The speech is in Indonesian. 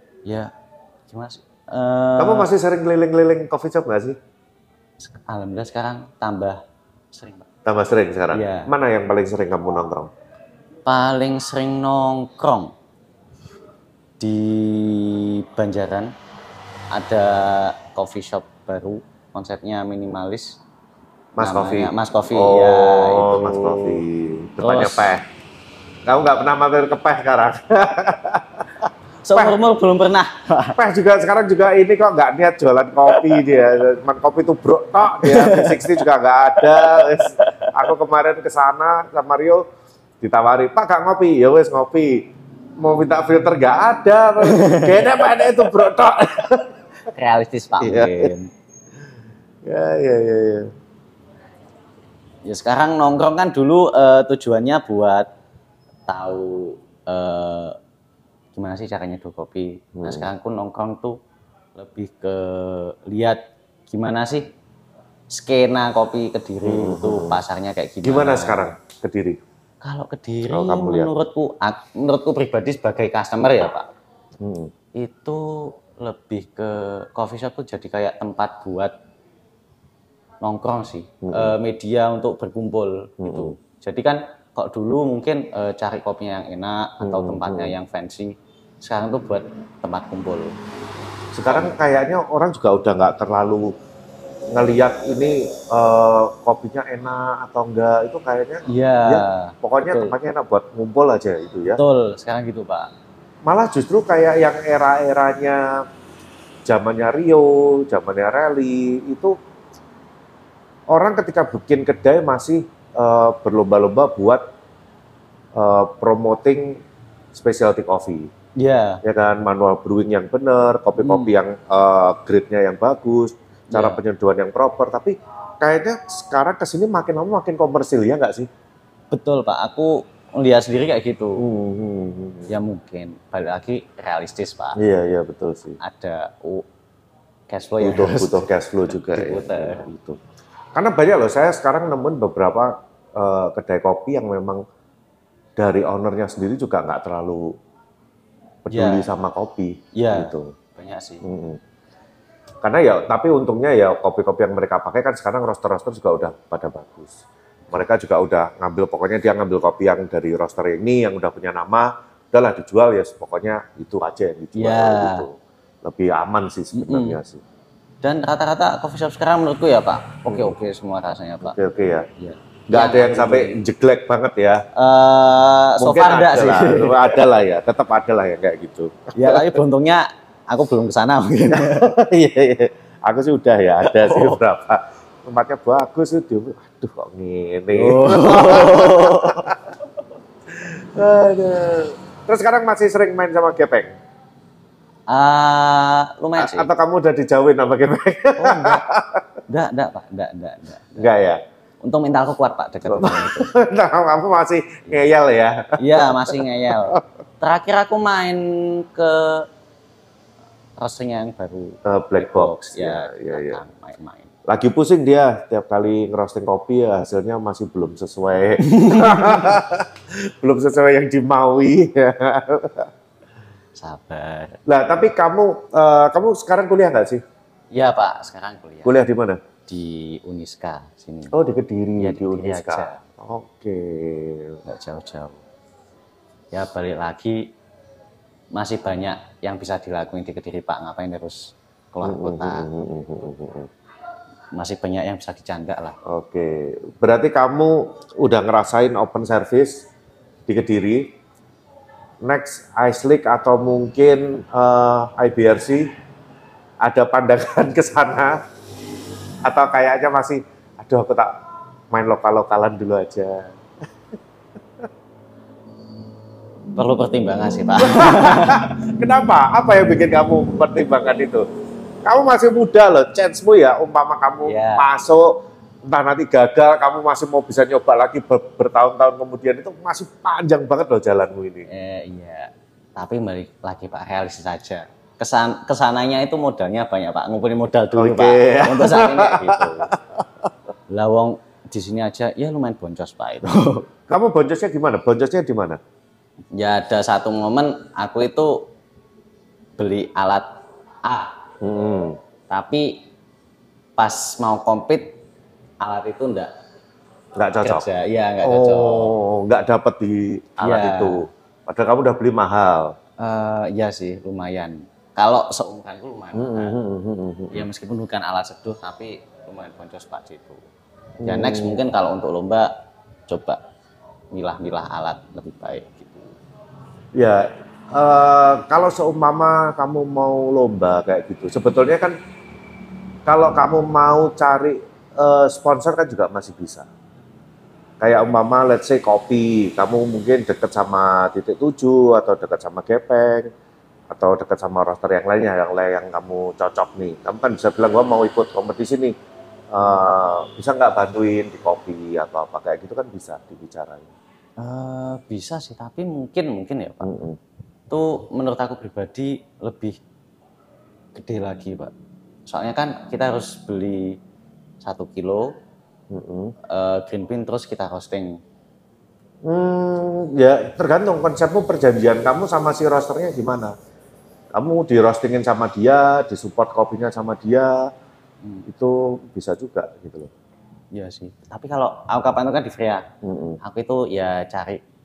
Ya, gimana sih? Eh, Kamu masih sering keliling-keliling coffee shop nggak sih? alhamdulillah sekarang tambah sering, Pak. Tambah sering sekarang. Iya. Mana yang paling sering kamu nongkrong? Paling sering nongkrong di Banjaran ada coffee shop baru konsepnya minimalis. Mas Namanya Coffee. Mas Coffee, Oh, ya, itu. Mas Coffee. Depannya Terus- peh. Kamu nggak pernah mampir ke peh sekarang. Seumur belum pernah. peh juga sekarang juga ini kok nggak niat jualan kopi dia. Cuman kopi tuh bro tok dia. 60 juga nggak ada. Wes, Aku kemarin ke sana sama Rio ditawari, "Pak, gak ngopi." Ya wes ngopi. Mau minta filter nggak ada. Kayaknya pada itu bro tok. Realistis Pak Iya. mungkin. ya, ya, ya, ya. Ya sekarang nongkrong kan dulu eh, tujuannya buat tahu eh, gimana sih caranya do kopi. Nah Hmm. sekarang pun nongkrong tuh lebih ke lihat gimana sih skena kopi kediri itu pasarnya kayak gimana. Hmm. Gimana sekarang Kediri? Kalau kediri Kalau kamu lihat. menurutku ak- menurutku pribadi sebagai customer ya Pak Hmm. itu lebih ke coffee shop tuh jadi kayak tempat buat nongkrong sih Eh, media untuk berkumpul gitu jadi kan kok dulu mungkin eh, cari kopinya yang enak atau tempatnya yang fancy sekarang tuh buat tempat kumpul sekarang kayaknya orang juga udah nggak terlalu ngeliat ini eh, kopinya enak atau enggak itu kayaknya iya Ya. pokoknya Betul. tempatnya enak buat ngumpul aja itu ya betul sekarang gitu pak malah justru kayak yang era-eranya zamannya Rio zamannya Rally itu orang ketika bikin kedai masih eh, berlomba-lomba buat eh, promoting specialty coffee iya ya kan manual brewing yang benar, kopi-kopi yang eh, grade-nya yang bagus, cara Iya. penyeduhan yang proper. Tapi kayaknya sekarang kesini makin lama makin komersil ya nggak sih? betul pak aku melihat sendiri kayak gitu Hmm. ya mungkin balik lagi realistis pak Iya iya betul sih. ada u cash flow ya. yang Butuh harus butuh cash flow juga ya. diputar. Itu. iya. Karena banyak loh saya sekarang nemuin beberapa eh, kedai kopi yang memang dari ownernya sendiri juga nggak terlalu Iya. peduli sama kopi Iya. gitu. banyak sih Mm-mm. Karena ya, tapi untungnya ya kopi-kopi yang mereka pakai kan sekarang roster-roster juga udah pada bagus. Mereka juga udah ngambil, pokoknya dia ngambil kopi yang dari roster ini yang udah punya nama, udahlah dijual ya, pokoknya itu aja yang dijual Iya. gitu. Lebih aman sih sebenarnya sih. Dan rata-rata coffee shop sekarang menurutku ya Pak, Hmm. oke-oke semua rasanya Pak. Oke oke ya. Iya. Nggak ada yang sampai jeglek banget ya. Eh, so far enggak sih. lah, ada lah ya, tetap ada lah ya kayak gitu. ya tapi beruntungnya aku belum ke sana mungkin. Eh, Iya, iya. Aku sih udah ya, ada sih berapa. Tempatnya bagus tuh, dia, aduh kok gini. Oh. Aduh. Terus sekarang masih sering main sama gepeng? Eh, lumayan A- sih. atau kamu udah dijauhin sama gepeng? Oh, enggak. enggak, enggak Pak, enggak, enggak, enggak. Enggak ya? Untung mentalku kuat Pak dekat dengan itu. nah, kamu masih ngeyel ya? Iya, masih ngeyel. Terakhir aku main ke roasting yang baru. Eh, black box. Ya, Ya, ya, ya. silakan main-main. Lagi pusing dia tiap kali ngerosting kopi ya hasilnya masih belum sesuai. belum sesuai yang dimaui. ya. Sabar. Lah, tapi kamu eh, kamu sekarang kuliah nggak sih? Iya Pak, sekarang kuliah Kuliah di mana? di Uniska sini. Oh, di Kediri, Iya, di di Kediri aja. Uniska. Oke. nggak jauh-jauh. Ya balik lagi masih banyak yang bisa dilakuin di Kediri Pak ngapain harus keluar kota masih banyak yang bisa dicanda lah Oke. Berarti kamu udah ngerasain open service di Kediri. Next Ice League atau mungkin eh, IBRC ada pandangan ke sana atau kayaknya masih aduh aku tak main lokal-lokalan dulu aja. perlu pertimbangan sih Pak Kenapa? Apa yang bikin kamu mempertimbangkan itu? Kamu masih muda loh, chance-mu ya, umpama kamu Iya. masuk, entah nanti gagal, kamu masih mau bisa nyoba lagi ber- bertahun-tahun kemudian itu masih panjang banget loh jalanmu ini. eh, iya tapi balik lagi Pak realistis saja kesan kesananya itu modalnya banyak Pak ngumpulin modal dulu Oke. Pak untuk saat ini kayak gitu lawong di sini aja ya lumayan boncos Pak itu Kamu boncosnya gimana? Boncosnya di mana? ya ada satu momen aku itu beli alat A Hmm. tapi pas mau kompet alat itu ndak nggak cocok. kerja iya nggak cocok Oh, nggak dapat di alat Iya. itu. Padahal kamu udah beli mahal. Eh, iya sih lumayan kalau seumuranku lumayan mahal. ya meskipun bukan alat seduh tapi lumayan boncos pak itu ya Hmm. next mungkin kalau untuk lomba coba milah-milah alat lebih baik gitu Ya, eh, kalau seumpama kamu mau lomba kayak gitu, sebetulnya kan kalau kamu mau cari eh, sponsor kan juga masih bisa. Kayak umpama let's say kopi, kamu mungkin deket sama titik tujuh atau deket sama gepeng atau deket sama roster yang lainnya yang lain yang kamu cocok nih. Kamu kan bisa bilang gua mau ikut kompetisi nih. Eh, bisa nggak bantuin di kopi atau apa kayak gitu kan bisa dibicarain. Eh, bisa sih tapi mungkin mungkin ya pak itu menurut aku pribadi lebih gede lagi pak soalnya kan kita harus beli satu kilo Mm-mm. eh, green bean terus kita roasting Hmm, ya tergantung konsepmu perjanjian kamu sama si rosternya gimana. Kamu di roastingin sama dia, disupport kopinya sama dia, Hmm. itu bisa juga gitu loh. Iya sih tapi kalau aku kapan itu kan di Freya Mm-mm. aku itu ya cari